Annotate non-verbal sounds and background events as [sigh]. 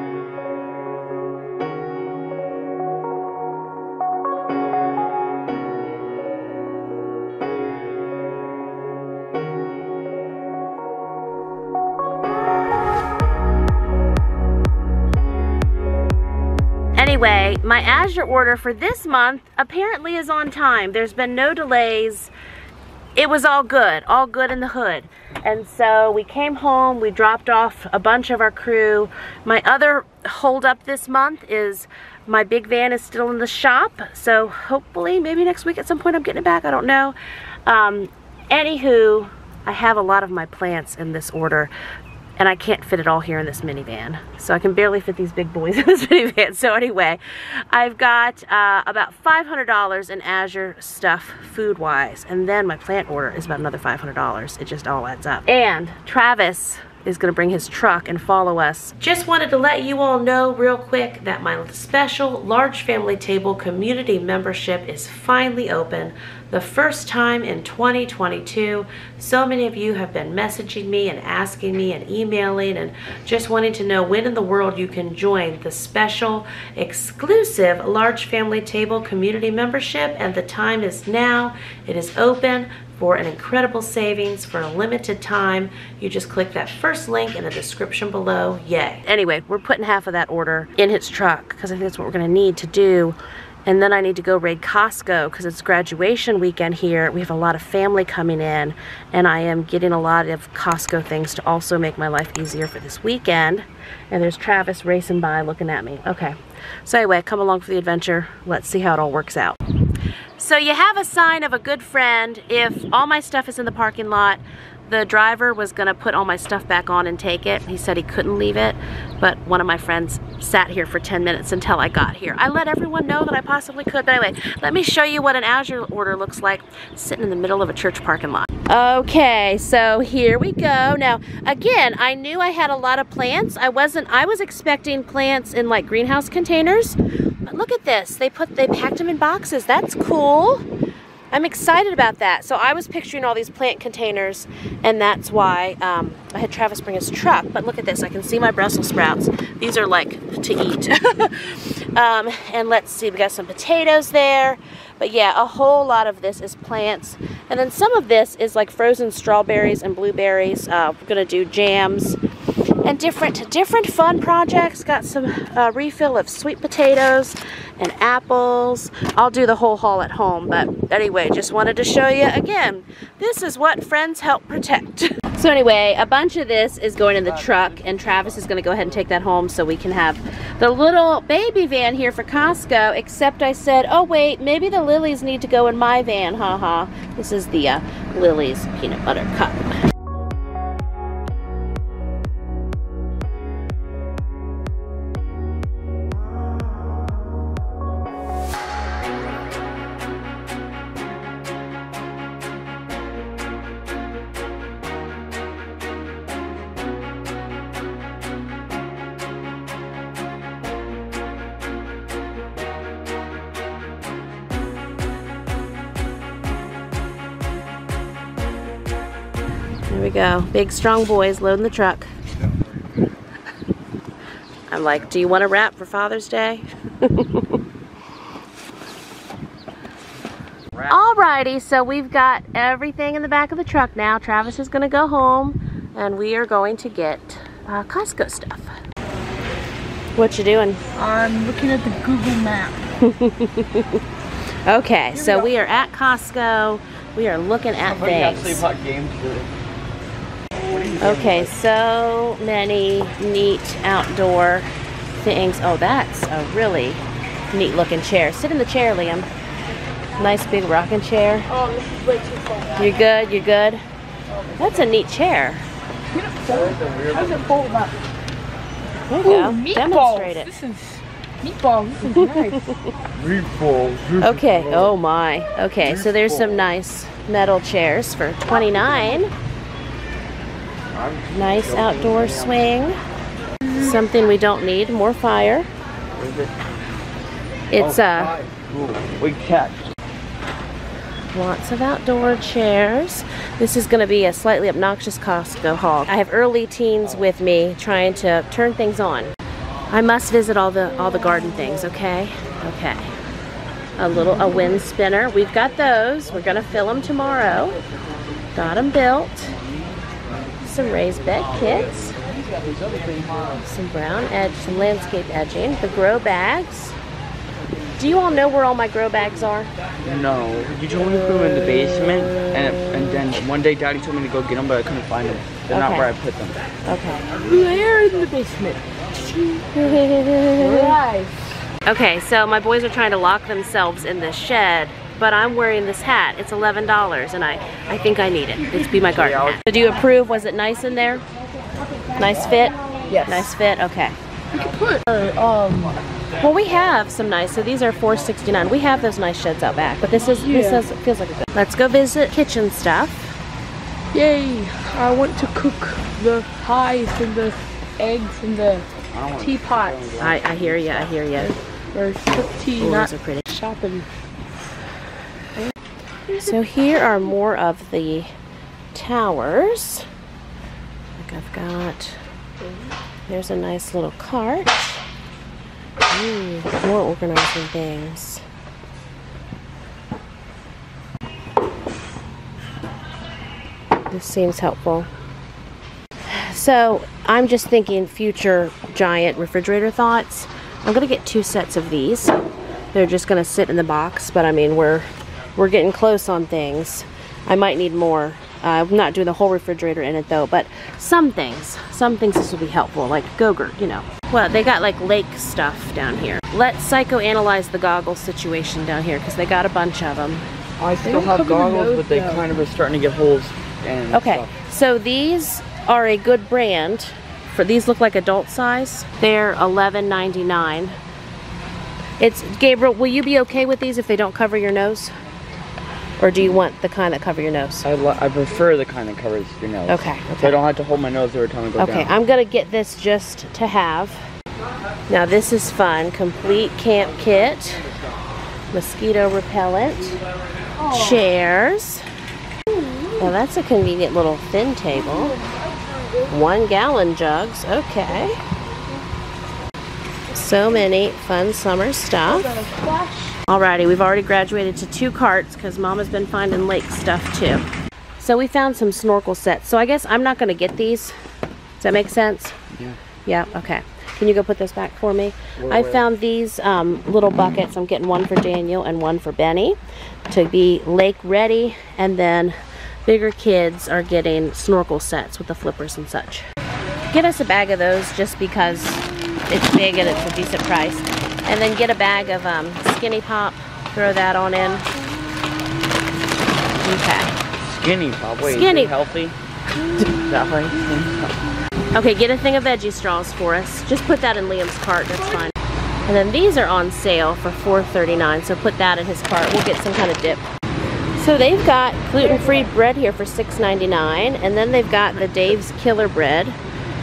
My Azure order for this month apparently is on time. There's been no delays. It was all good, all good in the hood. And so we came home, we dropped off a bunch of our crew. My other holdup this month is my big van is still in the shop. So hopefully, maybe next week at some point I'm getting it back, I don't know. Um, anywho, I have a lot of my plants in this order and I can't fit it all here in this minivan. So I can barely fit these big boys [laughs] in this minivan. So anyway, I've got uh, about $500 in Azure stuff food-wise, and then my plant order is about another $500. It just all adds up. And Travis is gonna bring his truck and follow us. Just wanted to let you all know real quick that my special large family table community membership is finally open. The first time in 2022. So many of you have been messaging me and asking me and emailing and just wanting to know when in the world you can join the special exclusive large family table community membership and the time is now. It is open for an incredible savings for a limited time. You just click that first link in the description below. Yay. Anyway, we're putting half of that order in his truck because I think that's what we're going to need to do and then I need to go raid Costco because it's graduation weekend here. We have a lot of family coming in and I am getting a lot of Costco things to also make my life easier for this weekend. And there's Travis racing by looking at me. Okay, so anyway, come along for the adventure. Let's see how it all works out. So you have a sign of a good friend if all my stuff is in the parking lot the driver was gonna put all my stuff back on and take it. He said he couldn't leave it, but one of my friends sat here for 10 minutes until I got here. I let everyone know that I possibly could, but anyway, let me show you what an Azure order looks like sitting in the middle of a church parking lot. Okay, so here we go. Now, again, I knew I had a lot of plants. I wasn't, I was expecting plants in like greenhouse containers, but look at this. They put, they packed them in boxes. That's cool. I'm excited about that. So I was picturing all these plant containers and that's why um, I had Travis bring his truck. But look at this, I can see my Brussels sprouts. These are like to eat. [laughs] um, and let's see, we got some potatoes there. But yeah, a whole lot of this is plants. And then some of this is like frozen strawberries and blueberries. Uh, we're gonna do jams and different different fun projects. Got some uh, refill of sweet potatoes and apples. I'll do the whole haul at home, but anyway, just wanted to show you again. This is what friends help protect. [laughs] so anyway, a bunch of this is going in the truck, and Travis is going to go ahead and take that home so we can have the little baby van here for Costco, except I said, oh wait, maybe the lilies need to go in my van, haha. -ha. This is the uh, Lily's peanut butter cup. Go. Big strong boys loading the truck. I'm like, do you want to wrap for Father's Day? [laughs] Alrighty, so we've got everything in the back of the truck now. Travis is going to go home and we are going to get uh, Costco stuff. What you doing? I'm looking at the Google map. [laughs] okay, so we are at Costco. We are looking at things. Okay, so many neat outdoor things. Oh, that's a really neat looking chair. Sit in the chair, Liam. Nice big rocking chair. Oh, this is way too far. You're good, you're good. That's a neat chair. How's it fold up? There you go. Meatballs. Demonstrate it. This is meatballs. This is nice. [laughs] Meatballs. Okay, oh my. Okay, so there's some nice metal chairs for 29 Nice outdoor swing. Something we don't need, more fire. It's a... We catch. lots of outdoor chairs. This is going to be a slightly obnoxious Costco haul. I have early teens with me trying to turn things on. I must visit all the all the garden things, okay? Okay. A little a wind spinner. We've got those. We're going to fill them tomorrow. Got them built. Some raised bed kits. Some brown edge, some landscape edging. The grow bags. Do you all know where all my grow bags are? No, you told me to put them in the basement, and and then one day Daddy told me to go get them, but I couldn't find them. They're not where I put them. Okay. Where in the basement? [laughs] Right. Okay, so my boys are trying to lock themselves in this shed, but I'm wearing this hat. It's $11 and I, I think I need it. It's be my garden hat. So do you approve? Was it nice in there? Nice fit? Yes. Nice fit? Okay. Put uh, um. Well, we have some nice, so these are $4.69. We have those nice sheds out back, but this is, this is, feels like a good. Let's go visit kitchen stuff. Yay! I want to cook the pies and the eggs and the I teapots. I, I hear you, I hear you. Or sip tea, Ooh, not those are pretty. shopping. So here are more of the towers. Like I've got, there's a nice little cart. Ooh, more organizing things. This seems helpful. So I'm just thinking future giant refrigerator thoughts. I'm gonna get two sets of these. They're just gonna sit in the box, but I mean we're we're getting close on things. I might need more. Uh, I'm not doing the whole refrigerator in it though, but some things, some things this will be helpful, like Gogurt, you know. Well, they got like lake stuff down here. Let's psychoanalyze the goggles situation down here because they got a bunch of them. I still don't have cover the goggles, but they though. kind of are starting to get holes. And Okay, stuff. so these are a good brand. For these look like adult size. They're $11.99. It's Gabriel. Will you be okay with these if they don't cover your nose, or do you want the kind that cover your nose? I, I prefer the kind that covers your nose. Okay, So okay. I don't have to hold my nose every time I go Okay, down. I'm gonna get this just to have. Now this is fun. Complete camp kit, mosquito repellent, chairs. Well, that's a convenient little thin table. One gallon jugs. Okay. So many fun summer stuff. Alrighty, we've already graduated to two carts because Mama's been finding lake stuff too. So we found some snorkel sets. So I guess I'm not going to get these. Does that make sense? Yeah. Yeah, okay. Can you go put this back for me? Where- I where? found these um, little buckets. I'm getting one for Daniel and one for Benny to be lake ready. And then bigger kids are getting snorkel sets with the flippers and such. Get us a bag of those just because it's big and it's a decent price. And then get a bag of um, Skinny Pop. Throw that on in. Okay. Skinny pop. Wait, Skinny. Healthy? That pop. Okay, get a thing of veggie straws for us. Just put that in Liam's cart, that's fine. And then these are on sale for $4.39, so put that in his cart. We'll get some kind of dip. So they've got gluten-free bread here for $6.99, and then they've got the Dave's Killer Bread,